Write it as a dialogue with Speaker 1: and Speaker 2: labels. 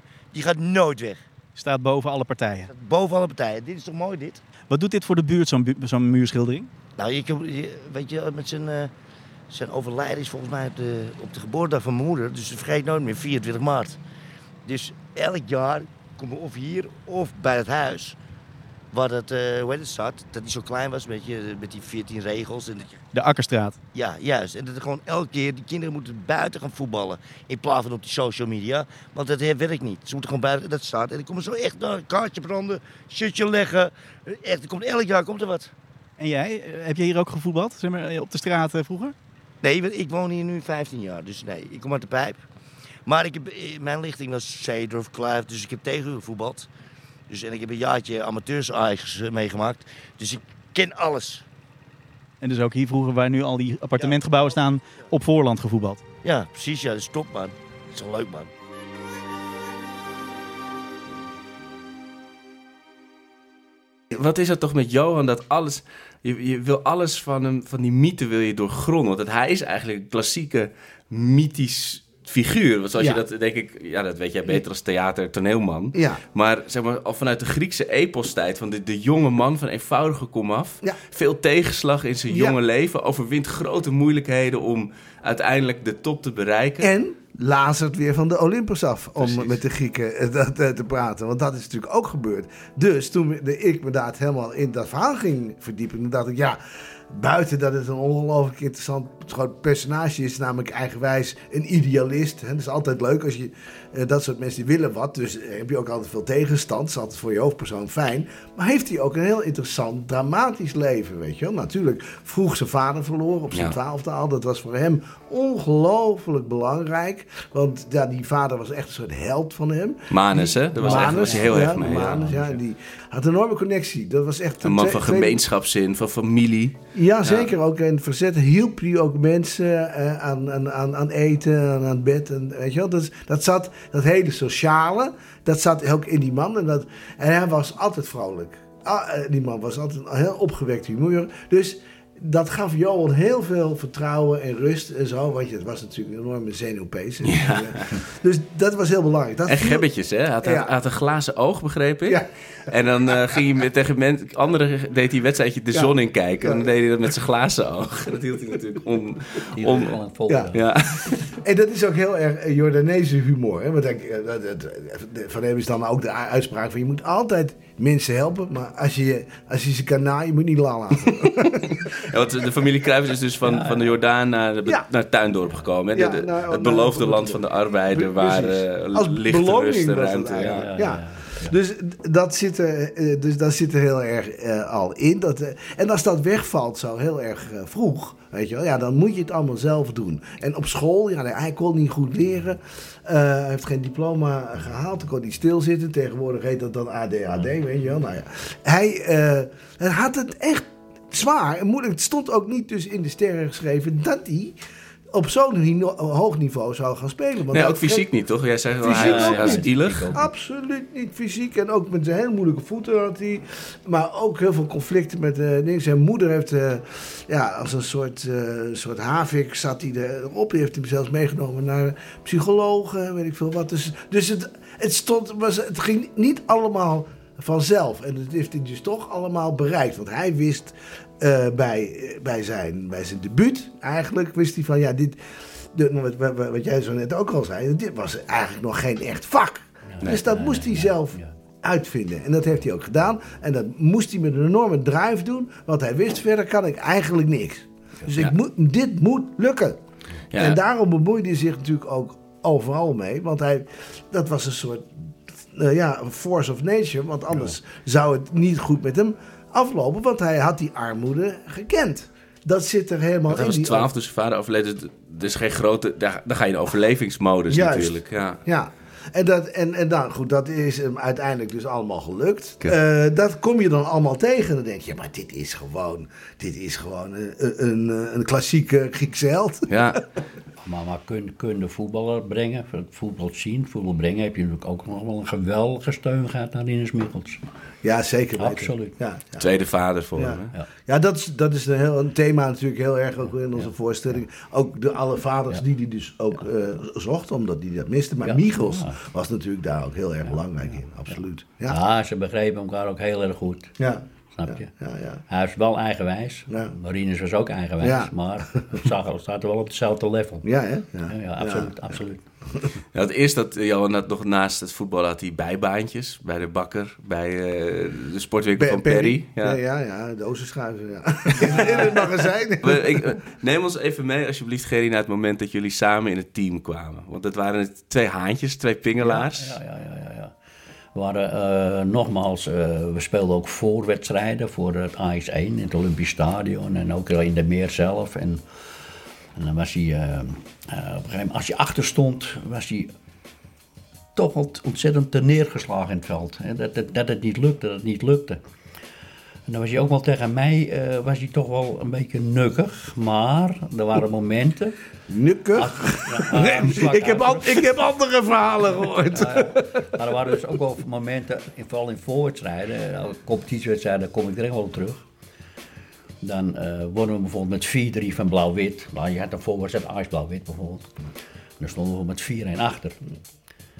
Speaker 1: Die gaat nooit weg.
Speaker 2: Staat boven alle partijen.
Speaker 1: Boven alle partijen. Dit is toch mooi, dit?
Speaker 2: Wat doet dit voor de buurt, zo'n bu- zo'n muurschildering?
Speaker 1: Nou, je, weet je, met zijn, eh, zijn overlijden is volgens mij op de, op de geboortedag van mijn moeder. Dus vergeet nooit meer, 24 maart. Dus elk jaar komen of hier of bij het huis. Waar het, eh hoe heet het staat, dat hij zo klein was met, je, met die 14 regels. En dat je,
Speaker 2: De Akkerstraat.
Speaker 1: ja, juist. En dat er gewoon elke keer, die kinderen moeten buiten gaan voetballen. In plaats van op die social media. Want dat werkt niet. Ze moeten gewoon buiten, dat staat. En dan komen ze zo echt naar een kaartje branden, shirtje leggen. Echt, er komt, elk jaar komt er wat.
Speaker 2: En jij, eh, heb je hier ook gevoetbald? Zeg maar, op de straat eh, vroeger?
Speaker 1: Nee, ik woon hier nu 15 jaar, dus nee, ik kom uit de pijp. Maar ik heb, eh, mijn lichting was Zeedorf, Kluif, dus ik heb tegen u gevoetbald. Dus, en ik heb een jaartje amateurs Ajax meegemaakt. Dus ik ken alles.
Speaker 2: En dus ook hier vroeger, waar nu al die appartementgebouwen staan, op voorland gevoetbald.
Speaker 1: Ja, precies, ja, dat is top, man. Dat is wel leuk, man.
Speaker 3: Wat is het toch met Johan dat alles... Je, je wil alles van, hem, van die mythe wil je doorgronden. Want hij is eigenlijk een klassieke mythisch figuur. Want zoals
Speaker 4: Ja.
Speaker 3: je dat, denk ik... Ja, dat weet jij beter als theater, toneelman.
Speaker 4: Ja.
Speaker 3: Maar zeg maar, al vanuit de Griekse epostijd... van de, de jonge man van eenvoudige komaf...
Speaker 4: Ja.
Speaker 3: veel tegenslag in zijn jonge leven... overwint grote moeilijkheden om uiteindelijk de top te bereiken.
Speaker 4: En lazert weer van de Olympus af om
Speaker 3: Precies.
Speaker 4: met de Grieken eh, eh, te praten. Want dat is natuurlijk ook gebeurd. Dus toen ik me inderdaad helemaal in dat verhaal ging verdiepen, dacht ik, ja, buiten dat het een ongelooflijk interessant personage is, namelijk eigenwijs een idealist. Dat is altijd leuk als je eh, dat soort mensen die willen wat. Dus eh, heb je ook altijd veel tegenstand. Dat is altijd voor je hoofdpersoon fijn. Maar heeft hij ook een heel interessant, dramatisch leven, weet je wel. Natuurlijk vroeg zijn vader verloren op zijn
Speaker 3: Ja.
Speaker 4: twaalfde al. Dat was voor hem ongelooflijk belangrijk. Want ja, die vader was echt een soort held van hem.
Speaker 3: Manus, hè? Daar was, echt, was hij heel
Speaker 4: ja,
Speaker 3: erg mee. ja.
Speaker 4: Manus, ja. en die had een enorme connectie. Dat was echt
Speaker 3: Een man van gemeenschapszin, van familie.
Speaker 4: ja, zeker. Ook in het verzet hielp hij ook mensen eh, aan, aan, aan, aan eten, aan, aan bed. En, weet je wel? Dat, dat zat, dat hele sociale, dat zat ook in die man. En, dat, en hij was altijd vrolijk. Ah, eh, die man was altijd een heel opgewekt humeur. Dus dat gaf Johan heel veel vertrouwen en rust en zo. Want je, het was natuurlijk een enorme zenuwpees. En, eh, Dus dat was heel belangrijk. Dat
Speaker 3: En
Speaker 4: viel-
Speaker 3: gebbetjes, hè? Hij had,
Speaker 4: Ja.
Speaker 3: had een glazen oog, begreep ik.
Speaker 4: Ja.
Speaker 3: En dan eh, ging hij met, tegen men, anderen deed hij wedstrijdje de
Speaker 4: Ja.
Speaker 3: zon in kijken. En dan deed hij dat met zijn glazen oog. En dat hield hij natuurlijk on...
Speaker 5: Die
Speaker 3: on
Speaker 5: on, gewoon vol.
Speaker 4: Ja.
Speaker 3: ja.
Speaker 4: En dat is ook heel erg eh, Jordaanese humor. Hè? Want eh, van hem is dan ook de uitspraak van... je moet altijd mensen helpen, maar als je, als je ze kan naaien, moet je niet lang laten.
Speaker 3: Ja, want de familie Cruijff is dus van, van de Jordaan naar, de,
Speaker 4: Ja.
Speaker 3: naar Tuindorp gekomen. Hè?
Speaker 4: Ja,
Speaker 3: De- de-
Speaker 4: nou,
Speaker 3: het
Speaker 4: nou,
Speaker 3: beloofde land van de arbeider, waar
Speaker 4: Als
Speaker 3: lichte
Speaker 4: beloning
Speaker 3: rust en ruimte. Ja.
Speaker 4: Dus, dat zit er, eh, dus dat zit er heel erg eh, al in. Dat, eh, en als dat wegvalt zo heel erg vroeg, weet je wel, ja, dan moet je het allemaal zelf doen. En op school, ja, hij kon niet goed leren. Hij heeft geen diploma gehaald, hij kon niet stilzitten. Tegenwoordig heet dat dan ADHD, weet je wel. Nou ja. hij, hij had het echt zwaar en moeilijk. Het stond ook niet dus in de sterren geschreven dat hij op zo'n hoog niveau zou gaan spelen. Want
Speaker 3: Nee, ook fysiek niet, toch? Jij zegt wel, hij, is ielig.
Speaker 4: Absoluut niet fysiek. En ook met zijn hele moeilijke voeten had hij. Maar ook heel veel conflicten met eh dingen. Zijn moeder heeft, eh, ja, als een soort, eh, soort havik zat hij erop. Die heeft hem zelfs meegenomen naar psychologen, weet ik veel wat. Dus, dus het, het, stond, was, het ging niet allemaal vanzelf. En dat heeft hij dus toch allemaal bereikt. Want hij wist eh, bij, bij, zijn, bij zijn debuut eigenlijk, wist hij van ja, dit... De, wat, jij zo net ook al zei, dit was eigenlijk nog geen echt vak. dus dat moest hij zelf uitvinden. En dat heeft hij ook gedaan. En dat moest hij met een enorme drive doen. Want hij wist, verder kan ik eigenlijk niks. Dus ik moet, dit moet lukken.
Speaker 3: Ja.
Speaker 4: En daarom bemoeide hij zich natuurlijk ook overal mee. Want hij, dat was een soort eh, ja, force of nature. Want anders zou het niet goed met hem aflopen. Want hij had die armoede gekend. Dat zit er helemaal
Speaker 3: Want hij
Speaker 4: in.
Speaker 3: was 12 toen zijn vader overleed. Dus er is geen grote... Daar, daar ga je in overlevingsmodus
Speaker 4: Juist.
Speaker 3: natuurlijk. Ja.
Speaker 4: Ja, En, dat, en, en dan, goed, dat is hem uiteindelijk dus allemaal gelukt. Eh, dat kom je dan allemaal tegen. Dan denk je, maar dit is gewoon, dit is gewoon een, een, een klassieke Griekse held.
Speaker 3: Ja,
Speaker 5: Maar, maar kun, kun de voetballer brengen, voetbal zien, voetbal brengen, heb je natuurlijk ook nog wel een geweldige steun gehad naar Rinus Michels.
Speaker 4: Ja, zeker weten.
Speaker 5: Absoluut.
Speaker 4: Ja, ja.
Speaker 3: tweede vader voor
Speaker 4: Ja.
Speaker 3: hem. hè?
Speaker 5: Ja.
Speaker 4: Ja, dat is, dat is een, heel, een thema natuurlijk heel erg ook in onze voorstelling. Ook de alle vaders die hij dus ook eh, zocht, omdat hij dat miste. Maar
Speaker 5: Ja.
Speaker 4: Michels
Speaker 5: Ja.
Speaker 4: was natuurlijk daar ook heel erg belangrijk in, absoluut. Ja,
Speaker 5: Ja. ze begrepen elkaar ook heel erg goed,
Speaker 4: ja,
Speaker 5: snap je?
Speaker 4: ja, ja.
Speaker 5: Hij is wel eigenwijs,
Speaker 4: Ja.
Speaker 5: Marinus was ook eigenwijs,
Speaker 4: Ja.
Speaker 5: maar het zag- het staat wel op hetzelfde level.
Speaker 4: Ja, hè?
Speaker 5: Ja, ja, absoluut, absoluut.
Speaker 3: Ja, het eerst dat Johan had nog naast het voetbal had hij bijbaantjes. Bij de bakker, bij eh, de sportwinkel van Perry.
Speaker 4: Ja,
Speaker 3: Ja.
Speaker 4: ja, ja, dozen schuiven, ja. in het magazijn.
Speaker 3: Ik, eh, neem ons even mee, alsjeblieft, Gerry, naar het moment dat jullie samen in het team kwamen. Want het waren twee haantjes, twee pingelaars.
Speaker 5: Ja, ja, ja, ja, ja. We waren eh, nogmaals, eh, we speelden ook voorwedstrijden voor het AX1 in het Olympisch Stadion en ook in de meer zelf. En, en dan was hij, eh, eh, op een gegeven moment, als hij achter stond, was hij toch ontzettend te neergeslagen in het veld. Hè, Dat, dat, dat het niet lukte, dat het niet lukte. En dan was hij ook wel tegen mij, eh, was hij toch wel een beetje nukkig. Maar er waren momenten...
Speaker 4: Nukken.
Speaker 5: Ja,
Speaker 4: Nee,
Speaker 5: slak
Speaker 4: ik, heb al, ik heb andere verhalen gehoord.
Speaker 5: Maar er waren dus ook wel momenten, in- vooral in voorwedstrijden, competitiewedstrijden, daar kom ik er echt wel op terug. Dan eh wonnen we bijvoorbeeld met 4-3 van blauw-wit. Maar je had een voorwedstrijd ijs-blauw-wit bijvoorbeeld. En dan stonden we met 4-1 achter.